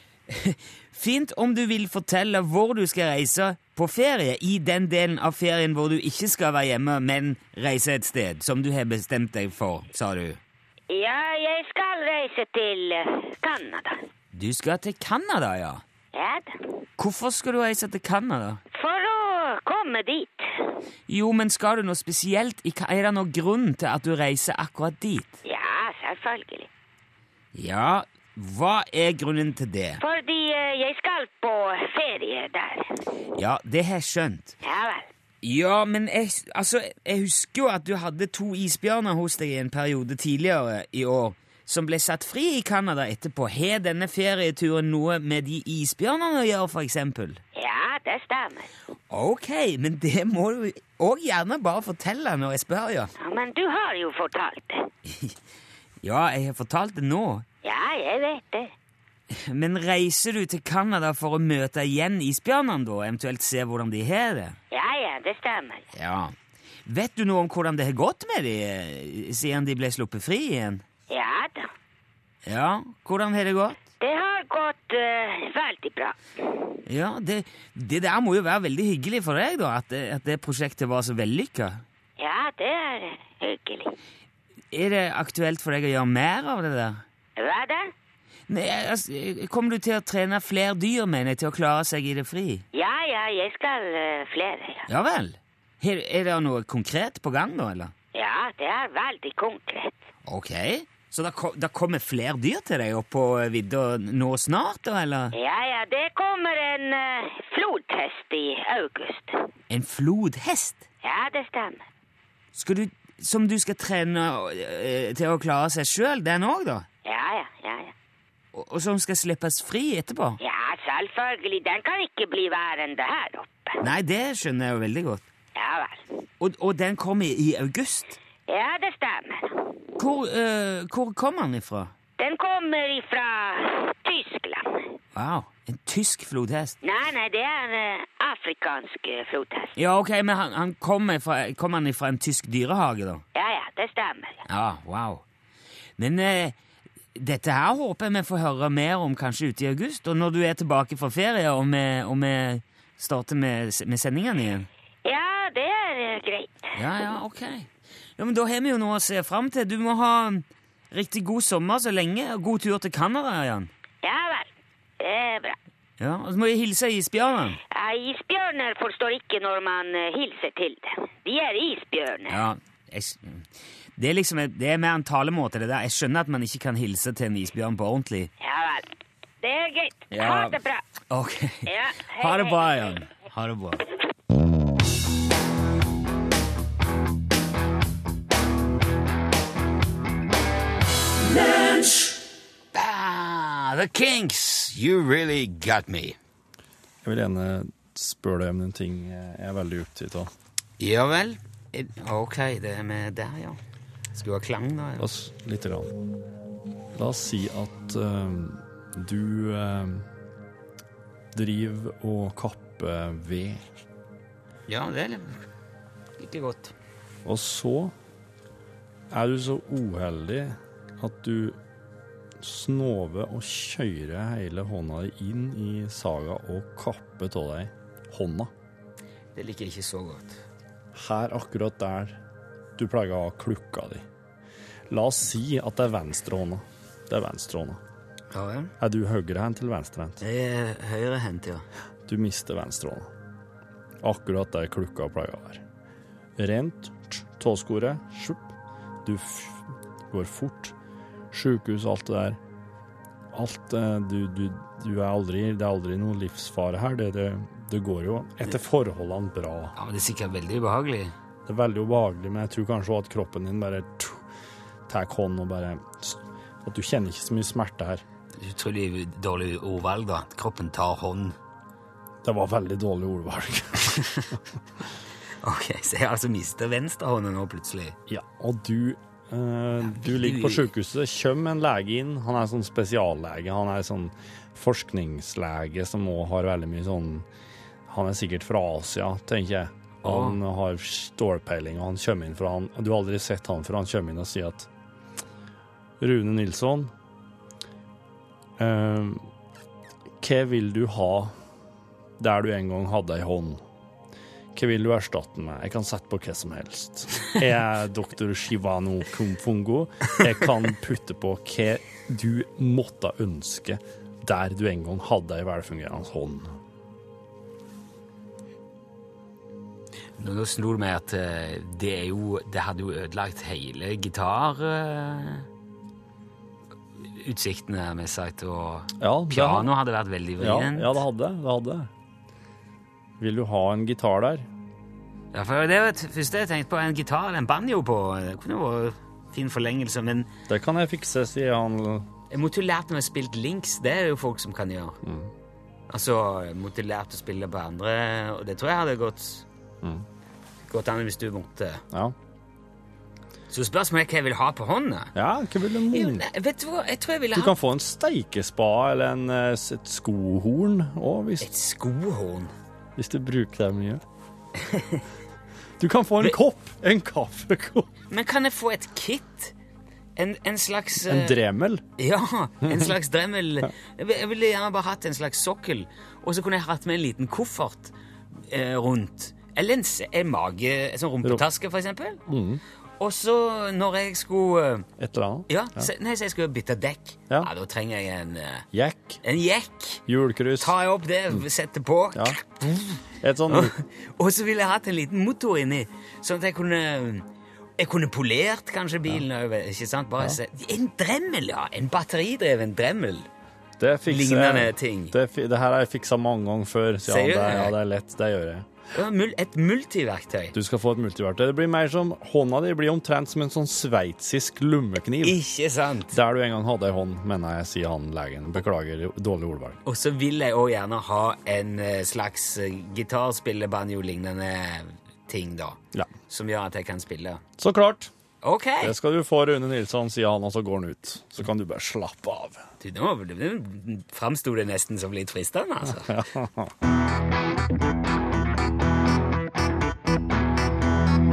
Fint om du vil fortelle hvor du skal reise på ferie, i den delen av ferien hvor du ikke skal være hjemme, men reise et sted, som du har bestemt deg for, sa du. Ja, jeg skal reise til eh, Canada. Du skal til Kanada, ja. Ja da. Hvorfor skal du reise til Kanada? For å komme dit. Jo, men skal du noe spesielt? i Ka- Er det noen grunn til at du reiser akkurat dit? Ja, selvfølgelig. Ja, hva er grunnen til det? Fordi eh, jeg skal på ferie der. Ja, det har jeg skjønt. Ja vel. Ja, men jeg, altså, jeg husker jo at du hadde to isbjørner hos deg i en periode tidligere i år, som ble satt fri i Canada etterpå. Har denne ferieturen noe med de isbjørnene å gjøre, for eksempel? Ja, det stemmer. Ok, men det må du òg gjerne bare fortelle når jeg spør, ja. Ja, men du har jo fortalt det. Ja, jeg har fortalt det nå. Ja, jeg vet det. Men reiser du til Canada for å møte igjen isbjørnene, da? Eventuelt se hvordan de har det? Ja, ja, det stemmer. Ja. Vet du noe om hvordan det har gått med de eh, siden de ble sluppet fri igjen? Ja da. Ja, hvordan har det gått? Det har gått eh, veldig bra. Ja, det, det der må jo være veldig hyggelig for deg, da, at det, at det prosjektet var så vellykka. Ja, det er eh, hyggelig. Er det aktuelt for deg å gjøre mer av det der? Hva da? Nei, altså, Kommer du til å trene flere dyr, mener jeg, til å klare seg i det fri? Ja, ja, jeg skal eh, flere, ja. Ja vel. Er, er det noe konkret på gang, da, eller? Ja, det er veldig konkret. Ok. Så da, ko- da kommer flere dyr til deg opp på vidda nå snart, da, eller? Ja, ja, det kommer en eh, flodhest i august. En flodhest? Ja, det stemmer. Skal du, som du skal trene eh, til å klare seg sjøl, den òg, da? Ja, ja, ja, ja. Og, og som skal slippes fri etterpå? Ja, selvfølgelig, den kan ikke bli værende her oppe. Nei, det skjønner jeg jo veldig godt. Ja vel. Og, og den kommer i august? Ja, det stemmer. Hvor, eh, hvor kommer den ifra? Den kommer ifra Tyskland. Wow, en tysk flodhest. Nei, nei, det er en eh, afrikansk eh, flodhest. Ja, ok, men han, han kommer ifra- kommer han ifra en tysk dyrehage, da? Ja, ja, det stemmer. ja. Ja, wow. Men eh, dette her håper jeg vi får høre mer om kanskje ute i august, og når du er tilbake fra ferie og vi, og vi starter med, med sendingene igjen. Ja, det er eh, greit. Ja, ja, ok. Ja, men da har vi jo noe å se fram til. Du må ha riktig god sommer så lenge, og god tur til Canada, Jan. Ja vel. Det er bra. Ja, og så må vi hilse isbjørnen. Ja, Isbjørner forstår ikke når man eh, hilser til dem. De er isbjørner. Ja, jeg, s- det er liksom, det er mer en talemåte det der. Jeg skjønner at man ikke kan hilse til en isbjørn på ordentlig. Ja vel. Det er greit. Ja. Ha det bra. Ok. Ja, hei, Ha det hei. bra, Jan. Ha det bra. Ah, the Kinks, you really got me. Jeg vil gjerne spørre deg om noen ting jeg er veldig opptatt av. Ja vel. Eh, Ok, det er med der, ja. Skulle ha klang, da. La Ja. oss litt grann. La oss si at eh, du eh, driver og kapper ved, ja, det er like godt. og så er du så uheldig at du snover og kjører hele hånda di inn i saga og kapper av deg hånda. Det liker jeg ikke så godt. her akkurat der du pleier å ha klukka di. La oss si at det er venstrehånda. Det er venstrehånda. Ja vel. Er du høyrehendt eller venstrehendt? Det er høyrehendt, ja. Du mister venstrehånda. Akkurat der klukka pleier å være. Rent tsk, tåskoret, sjupp. Du f går fort. Sjukehus, alt det der. Alt eh, du, du, du er aldri Det er aldri noen livsfare her. Det, det, det går jo etter forholdene bra. Ja, men Det er sikkert veldig ubehagelig. Det er veldig ubehagelig, men jeg tror kanskje også at kroppen din bare tsk, tar hånd og bare tsk, At du kjenner ikke så mye smerte her. Utrolig dårlig ordvalg, da. Kroppen tar hånd. Det var veldig dårlig ordvalg. Ok, Så jeg altså mister venstrehånda nå plutselig? Ja, og du eh, Du ligger på sjukehuset, det kommer en lege inn. Han er sånn spesiallege. Han er sånn forskningslege som også har veldig mye sånn Han er sikkert fra Asia, tenker jeg. Han har stålpeiling, og han kommer inn fra han Du har aldri sett han før. Han kommer inn og sier at Rune Nilsson eh, Hva vil du ha der du en gang hadde ei hånd? Hva vil du erstatte med? Jeg kan sette på hva som helst. Jeg er doktor Shivano Kumfungo. Jeg kan putte på hva du måtte ønske der du en gang hadde ei velfungerende hånd. Nå, nå slo det meg at eh, det er jo Det hadde jo ødelagt hele gitar... eh, utsiktene, har vi sagt, og Ja, det piano hadde vært veldig Ja, vrient. ja, det hadde jeg, det. hadde jeg. Vil du ha en gitar der? Ja, for det var det første jeg tenkte på. En gitar eller en banjo på. Det kunne jo vært fin forlengelse, men Det kan jeg fikse, sier han. jeg måtte jo lært meg å spille links. Det er det jo folk som kan gjøre. Mm. Altså, jeg måtte lært å spille på andre, og det tror jeg hadde gått Mm. gått an hvis du måtte. Ja, Så spørsmålet er hva jeg vil ha på hånda. ja hva vil du Jo, måle? nei, vet du hva, jeg tror jeg ville Du ha kan få en steikespa eller en, eh, et skohorn òg, hvis, et skohorn. hvis du bruker det mye. Du kan få en kopp! En kaffekopp. Men kan jeg få et kit? En, en slags En eh, dremel? Ja, en slags dremmel. Jeg vil- jeg ville gjerne bare hatt en slags sokkel, og så kunne jeg hatt med en liten koffert eh, rundt. Eller en, s- en mage, en sånn rumpetaske, for eksempel. Mm. Og så når jeg skulle eh, Et eller annet? Ja, se- nei, så jeg skulle bytte dekk. Ja. Ja. da trenger jeg en, eh, Jack? en jekk. Hjulkrus? Tar jeg opp det, setter på, Ja. Et sånn og så ville jeg hatt en liten motor inni, sånn at jeg kunne jeg kunne polert kanskje bilen over, ikke sant? Bare se. En dremmel, ja! En batteridreven dremmel. det fikser, Lignende ting. Det, fi- det her har jeg fiksa mange ganger før. sier han. Sier du det, det? ja, det er lett. Det gjør jeg. Ja, mul- Et multiverktøy. Du skal få et multiverktøy. Det blir mer som Hånda di blir omtrent som en sånn sveitsisk lommekniv. Ikke sant? Der du en gang hadde ei hånd, mener jeg, sier han legen. Beklager dårlig ordvalg. Og så vil jeg òg gjerne ha en eh, slags eh, gitarspille-banjo-lignende ting, da. Ja. Som gjør at jeg kan spille. Så klart. OK! Det skal du få, Rune Nilsson, sier han, og så går han ut. Så kan du bare slappe av. Du, nå nå framsto det nesten som litt fristende, altså.